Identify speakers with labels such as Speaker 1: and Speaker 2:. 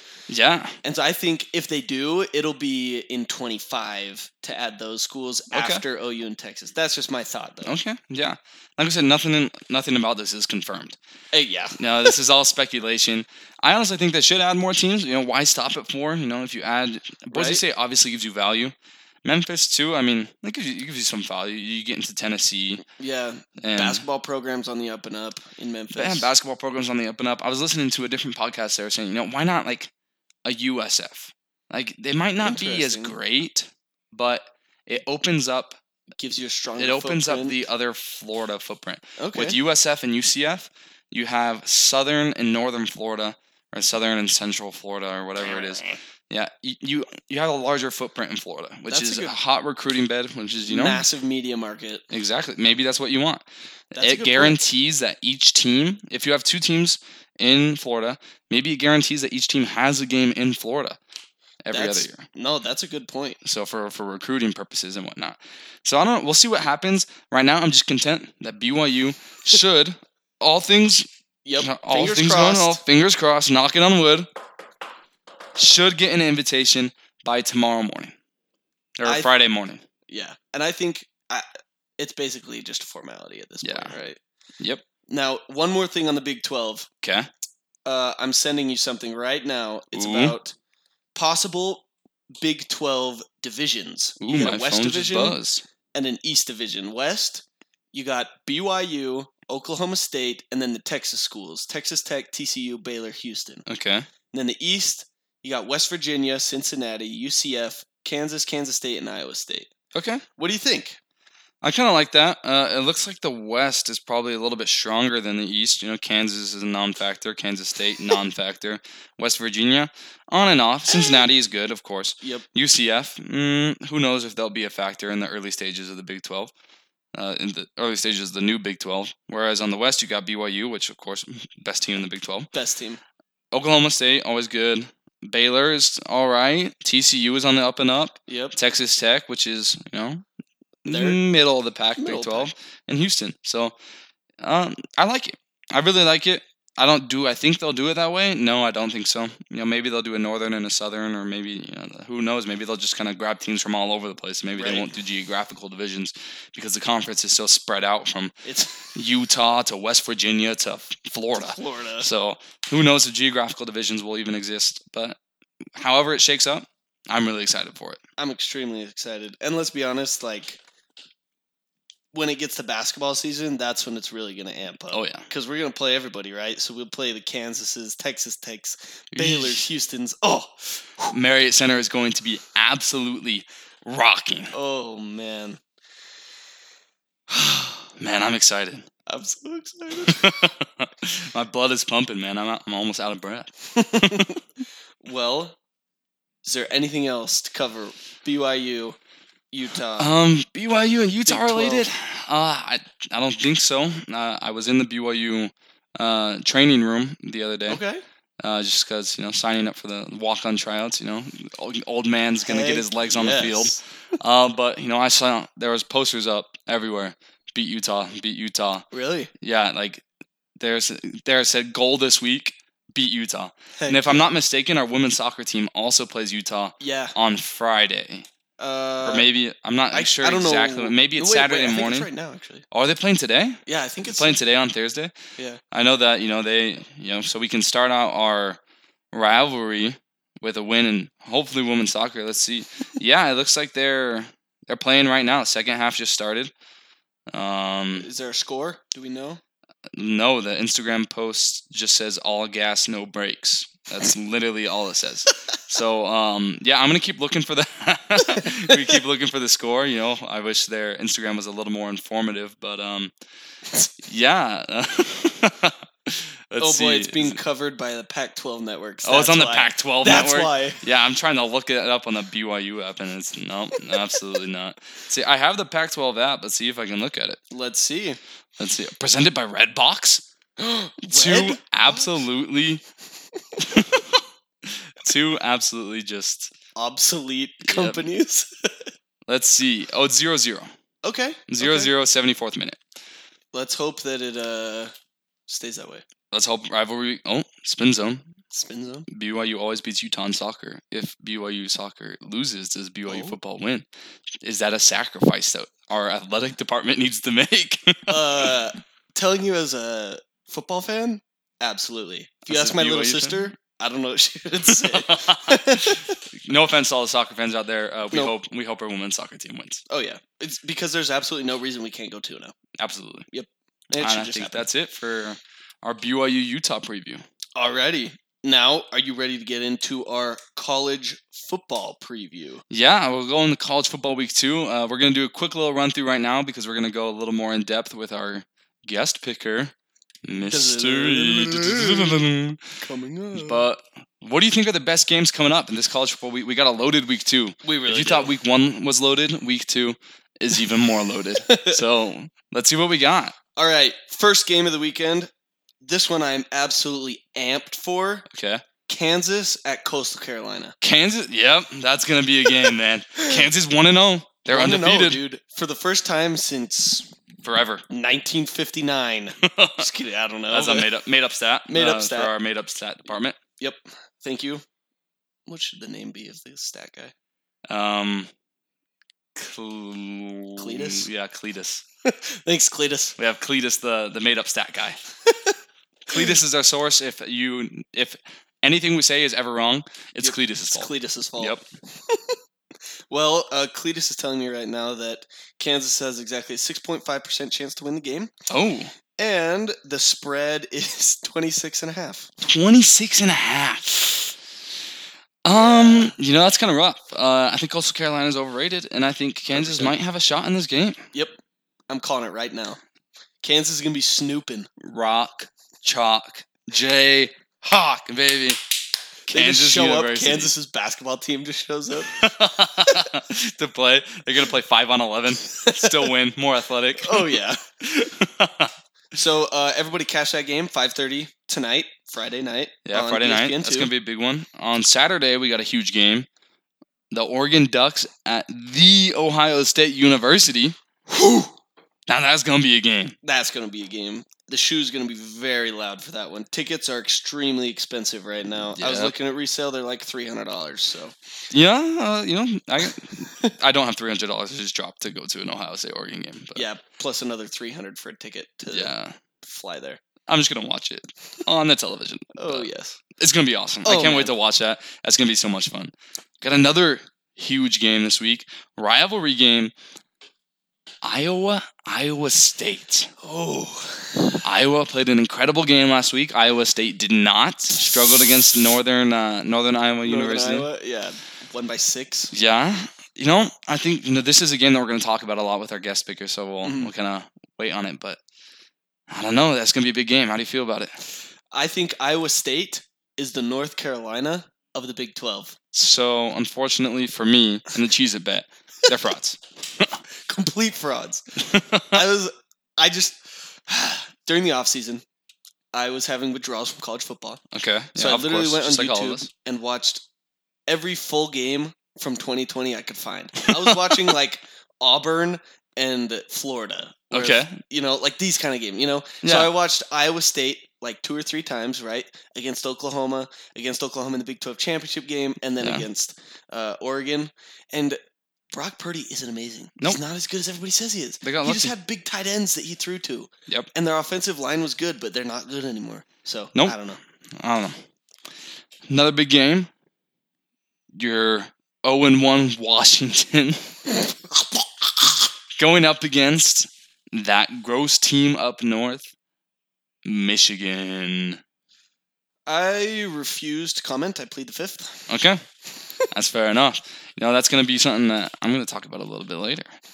Speaker 1: yeah,
Speaker 2: And so I think if they do, it'll be in 25 to add those schools
Speaker 1: Okay.
Speaker 2: after OU and Texas. That's just my thought though.
Speaker 1: okay, yeah. Like I said, nothing in, nothing about this is confirmed.
Speaker 2: Uh, yeah.
Speaker 1: No, this is all speculation. I honestly think they should add more teams. You know, why stop at four? You know, if you add Boise
Speaker 2: Right.
Speaker 1: State, obviously gives you value. Memphis too. I mean, it gives you, it gives you some value. You get into Tennessee
Speaker 2: Yeah.
Speaker 1: and
Speaker 2: Basketball programs on the up and up in Memphis.
Speaker 1: they have basketball programs on the up and up. I was listening to a different podcast there saying, you know, why not like a USF? Like they might not be as
Speaker 2: Interesting.
Speaker 1: great, but it opens up.
Speaker 2: gives you a strong
Speaker 1: It opens up the other Florida footprint.
Speaker 2: okay.
Speaker 1: With USF and UCF, you have Southern and Northern Florida, or Southern and Central Florida, or whatever it is. Yeah, you you, you have a larger footprint in Florida, which
Speaker 2: That's a
Speaker 1: is a,
Speaker 2: good-
Speaker 1: hot recruiting bed, which is you know
Speaker 2: massive media market.
Speaker 1: exactly maybe that's what you want.
Speaker 2: That's a good
Speaker 1: it
Speaker 2: point.
Speaker 1: guarantees that each team, if you have two teams in Florida, maybe it guarantees that each team has a game in Florida every
Speaker 2: That's-
Speaker 1: other year.
Speaker 2: No, that's a good point.
Speaker 1: So for for recruiting purposes and whatnot. So I don't. We'll see what happens. Right now, I'm just content that BYU should. All things
Speaker 2: Yep.
Speaker 1: all
Speaker 2: Fingers
Speaker 1: things
Speaker 2: crossed.
Speaker 1: going well. Fingers crossed. Knocking on wood. Should get an invitation by tomorrow morning or
Speaker 2: I-
Speaker 1: Friday morning.
Speaker 2: Yeah, and I think I, it's basically just a formality at this point,
Speaker 1: Yeah.
Speaker 2: right?
Speaker 1: Yep.
Speaker 2: Now, one more thing on the Big Twelve.
Speaker 1: Okay.
Speaker 2: Uh, I'm sending you something right now. It's
Speaker 1: Ooh.
Speaker 2: about possible Big Twelve divisions.
Speaker 1: Ooh,
Speaker 2: You got
Speaker 1: my
Speaker 2: a West
Speaker 1: phone
Speaker 2: division
Speaker 1: just buzzed.
Speaker 2: and an East division. West, you got BYU, Oklahoma State, and then the Texas schools: Texas Tech, TCU, Baylor, Houston.
Speaker 1: Okay.
Speaker 2: And then the East, you got West Virginia, Cincinnati, UCF, Kansas, Kansas State, and Iowa State.
Speaker 1: Okay.
Speaker 2: What do you think?
Speaker 1: I kind of like that. Uh, it looks like the West is probably a little bit stronger than the East. You know, Kansas is a non-factor. Kansas State, non-factor. West Virginia, on and off. Cincinnati is good, of course.
Speaker 2: Yep.
Speaker 1: UCF, mm, who knows if they'll be a factor in the early stages of the Big 12, uh, in the early stages of the new Big 12. Whereas on the West, you got BYU, which, of course, best team in the Big 12.
Speaker 2: Best team.
Speaker 1: Oklahoma State, always good. Baylor is all right. TCU is on the up and up.
Speaker 2: Yep.
Speaker 1: Texas Tech, which is, you know,
Speaker 2: They're-
Speaker 1: middle of the pack, Big
Speaker 2: middle of the
Speaker 1: 12, and Houston. So um, I like it. I really like it. I don't do. I think they'll do it that way. No, I don't think so. You know, maybe they'll do a northern and a southern, or maybe you know, who knows? Maybe they'll just kind of grab teams from all over the place. Maybe
Speaker 2: Right.
Speaker 1: they won't do geographical divisions because the conference is so spread out from
Speaker 2: It's
Speaker 1: Utah to West Virginia to F- Florida.
Speaker 2: Florida.
Speaker 1: So who knows if geographical divisions will even exist? But however it shakes up, I'm really excited for it.
Speaker 2: I'm extremely excited. And let's be honest, like when it gets to basketball season, that's when it's really going to amp up.
Speaker 1: Oh yeah,
Speaker 2: Because we're going to play everybody, right? So we'll play the Kansases, Texas Techs, Baylor's, Houston's. Oh,
Speaker 1: Marriott Center is going to be absolutely rocking.
Speaker 2: oh man,
Speaker 1: Man, I'm excited.
Speaker 2: I'm so excited.
Speaker 1: My blood is pumping, man. I'm, out, I'm almost out of breath.
Speaker 2: well, is there anything else to cover? BYU, Utah.
Speaker 1: Um, BYU and Utah
Speaker 2: Big 12.
Speaker 1: related? Uh, I I don't think so. Uh, I was in the BYU uh, training room the other day,
Speaker 2: okay.
Speaker 1: uh, just because you know signing up for the walk-on tryouts. You know, old, old man's gonna
Speaker 2: Heck
Speaker 1: get his legs on the field.
Speaker 2: yes.
Speaker 1: Uh, but you know, I saw there was posters up everywhere. Beat Utah, beat Utah.
Speaker 2: Really?
Speaker 1: Yeah, like there's there it said goal this week. Beat Utah.
Speaker 2: Heck
Speaker 1: And if I'm not mistaken, our women's soccer team also plays Utah
Speaker 2: yeah.
Speaker 1: on Friday.
Speaker 2: Uh,
Speaker 1: or maybe I'm not
Speaker 2: I-
Speaker 1: sure
Speaker 2: I don't know.
Speaker 1: exactly. when- Maybe it's
Speaker 2: Wait, wait,
Speaker 1: Saturday
Speaker 2: I think it's
Speaker 1: morning.
Speaker 2: right now, actually.
Speaker 1: Are they playing today?
Speaker 2: Yeah, I think it's
Speaker 1: playing today on Thursday.
Speaker 2: Yeah.
Speaker 1: I know that you know they you know so we can start out our rivalry with a win and hopefully women's soccer. Let's see. yeah, it looks like they're they're playing right now. Second half just started. Um,
Speaker 2: Is there a score? Do we know?
Speaker 1: no, the Instagram post just says all gas, no brakes. That's literally all it says. So um, yeah, I'm gonna keep looking for the we keep looking for the score. You know, I wish their Instagram was a little more informative, but um, yeah.
Speaker 2: oh boy, it's being covered by the Pac-12 networks.
Speaker 1: oh, it's on the
Speaker 2: That's
Speaker 1: Pac-12
Speaker 2: why. That's
Speaker 1: network.
Speaker 2: why.
Speaker 1: Yeah, I'm trying to look it up on the BYU app, and it's no, absolutely not. See, I have the Pac-12 app. Let's see if I can look at it.
Speaker 2: Let's see.
Speaker 1: Let's see. Presented by Redbox. two
Speaker 2: Red?
Speaker 1: absolutely two absolutely just
Speaker 2: obsolete companies.
Speaker 1: let's see oh it's zero zero
Speaker 2: okay.
Speaker 1: zero
Speaker 2: okay.
Speaker 1: zero seventy fourth minute
Speaker 2: Let's hope that it uh stays that way.
Speaker 1: let's hope rivalry oh spin zone
Speaker 2: Spin zone.
Speaker 1: BYU always beats Utah in soccer if BYU soccer loses does BYU
Speaker 2: Oh.
Speaker 1: football win is that a sacrifice that our athletic department needs to make
Speaker 2: Uh, telling you as a football fan, absolutely. If you
Speaker 1: As
Speaker 2: ask
Speaker 1: a
Speaker 2: my little
Speaker 1: BYU fan?
Speaker 2: sister, I don't know what she would say.
Speaker 1: no offense to all the soccer fans out there uh, we
Speaker 2: No.
Speaker 1: hope we hope our women's soccer team wins
Speaker 2: oh yeah, it's because there's absolutely no reason we can't go two now.
Speaker 1: absolutely
Speaker 2: It
Speaker 1: and
Speaker 2: should
Speaker 1: I
Speaker 2: just
Speaker 1: think
Speaker 2: happen.
Speaker 1: that's it for our BYU Utah preview
Speaker 2: Alrighty. Now, are you ready to get into our college football preview?
Speaker 1: Yeah, we'll go into college football week two. Uh, we're going to do a quick little run through right now because we're going to go a little more in depth with our guest picker, Mystery.
Speaker 2: Coming up.
Speaker 1: but what do you think are the best games coming up in this college football week? We got a loaded week two.
Speaker 2: we really
Speaker 1: if you
Speaker 2: do.
Speaker 1: thought week one was loaded, week two is even more loaded. so let's see what we got.
Speaker 2: All right, first game of the weekend. This one I'm absolutely amped for.
Speaker 1: Okay.
Speaker 2: Kansas at Coastal Carolina.
Speaker 1: Kansas. Yep, that's going to be a game, man. Kansas 1 and oh, 0. They're
Speaker 2: 1 and 0,
Speaker 1: undefeated
Speaker 2: dude. For the first time since
Speaker 1: forever.
Speaker 2: 1959. Just kidding. I don't know.
Speaker 1: That's a
Speaker 2: but-
Speaker 1: made up made up stat.
Speaker 2: Made up
Speaker 1: uh,
Speaker 2: stat.
Speaker 1: for our made up stat department.
Speaker 2: Yep. Thank you. What should the name be of this stat guy?
Speaker 1: Um, Cle-
Speaker 2: Cletus?
Speaker 1: Yeah, Cletus.
Speaker 2: Thanks, Cletus.
Speaker 1: We have Cletus, the the made up stat guy. Cletus is our source. If you if anything we say is ever wrong, it's
Speaker 2: Yep,
Speaker 1: Cletus's
Speaker 2: It's
Speaker 1: fault.
Speaker 2: Cletus's fault.
Speaker 1: Yep.
Speaker 2: Well, uh, Cletus is telling me right now that Kansas has exactly a 6.5% chance to win the game,
Speaker 1: Oh,
Speaker 2: and the spread is 26 and a half.
Speaker 1: 26 and a half. Um, you know that's kind of rough. Uh, I think Coastal Carolina's overrated, and I think Kansas
Speaker 2: 100%.
Speaker 1: might have a shot in this game.
Speaker 2: Yep. I'm calling it right now. Kansas is going to be snooping.
Speaker 1: Rock, chalk, J Hawk, baby.
Speaker 2: They just
Speaker 1: Kansas
Speaker 2: show
Speaker 1: University.
Speaker 2: up. Kansas's basketball team just shows up.
Speaker 1: to play. They're gonna play five on eleven. Still win. More athletic.
Speaker 2: oh, yeah. Oh, So uh, everybody cash that game, 5.30 tonight, Friday night.
Speaker 1: yeah,
Speaker 2: on E
Speaker 1: Friday night.
Speaker 2: ESPN2.
Speaker 1: That's gonna be a big one. On Saturday, we got a huge game. The Oregon Ducks at the Ohio State University. Now that's gonna be a game.
Speaker 2: That's going to be a game. the shoe's going to be very loud for that one. Tickets are extremely expensive right now. I was
Speaker 1: Yep.
Speaker 2: looking at resale; they're like three hundred dollars. So
Speaker 1: Yeah, uh, you know, I I don't have three hundred dollars to just drop to go to an Ohio State Oregon game. But
Speaker 2: yeah, plus another three hundred for a ticket to
Speaker 1: yeah,
Speaker 2: fly there.
Speaker 1: I'm just gonna watch it on the television.
Speaker 2: Oh
Speaker 1: but
Speaker 2: yes,
Speaker 1: it's gonna be awesome. I
Speaker 2: Oh,
Speaker 1: can't wait to
Speaker 2: man.
Speaker 1: watch that. That's gonna be so much fun. Got another huge game this week, rivalry game. Iowa, Iowa State.
Speaker 2: Oh,
Speaker 1: Iowa played an incredible game last week. Iowa State did not struggled against Northern uh, Northern Iowa University.
Speaker 2: Northern Iowa, yeah, one by six.
Speaker 1: Yeah, you know, I think you know, this is a game that we're going to talk about a lot with our guest speaker, so we'll
Speaker 2: Mhm.
Speaker 1: we'll kind of wait on it. But I don't know. That's going to be a big game. How do you feel about it?
Speaker 2: I think Iowa State is the North Carolina of the Big Twelve.
Speaker 1: So unfortunately for me and the Cheez It bet, they're frauds.
Speaker 2: Complete frauds. I was, I just during the off season, I was having withdrawals from college football.
Speaker 1: okay. Yeah,
Speaker 2: So I
Speaker 1: of
Speaker 2: literally
Speaker 1: course,
Speaker 2: went on
Speaker 1: just like all of
Speaker 2: YouTube
Speaker 1: us.
Speaker 2: and watched every full game from 2020 I could find. I was watching like Auburn and Florida. where,
Speaker 1: Okay.
Speaker 2: You know, like these kind of games, you know? So
Speaker 1: Yeah.
Speaker 2: I watched Iowa State like two or three times, right? Against Oklahoma, against Oklahoma in the Big 12 championship game, and then
Speaker 1: Yeah.
Speaker 2: against uh, Oregon. And Brock Purdy isn't amazing.
Speaker 1: Nope.
Speaker 2: He's not as good as everybody says he is.
Speaker 1: They got
Speaker 2: he just
Speaker 1: lucky.
Speaker 2: had big tight ends that he threw to.
Speaker 1: Yep.
Speaker 2: And their offensive line was good, but they're not good anymore. So
Speaker 1: Nope.
Speaker 2: I don't know.
Speaker 1: I don't know. Another big game. Your 0 1 Washington going up against that gross team up north, Michigan.
Speaker 2: I refuse to comment. I plead the fifth.
Speaker 1: Okay. That's fair enough. You know, that's going to be something that I'm going to talk about a little bit later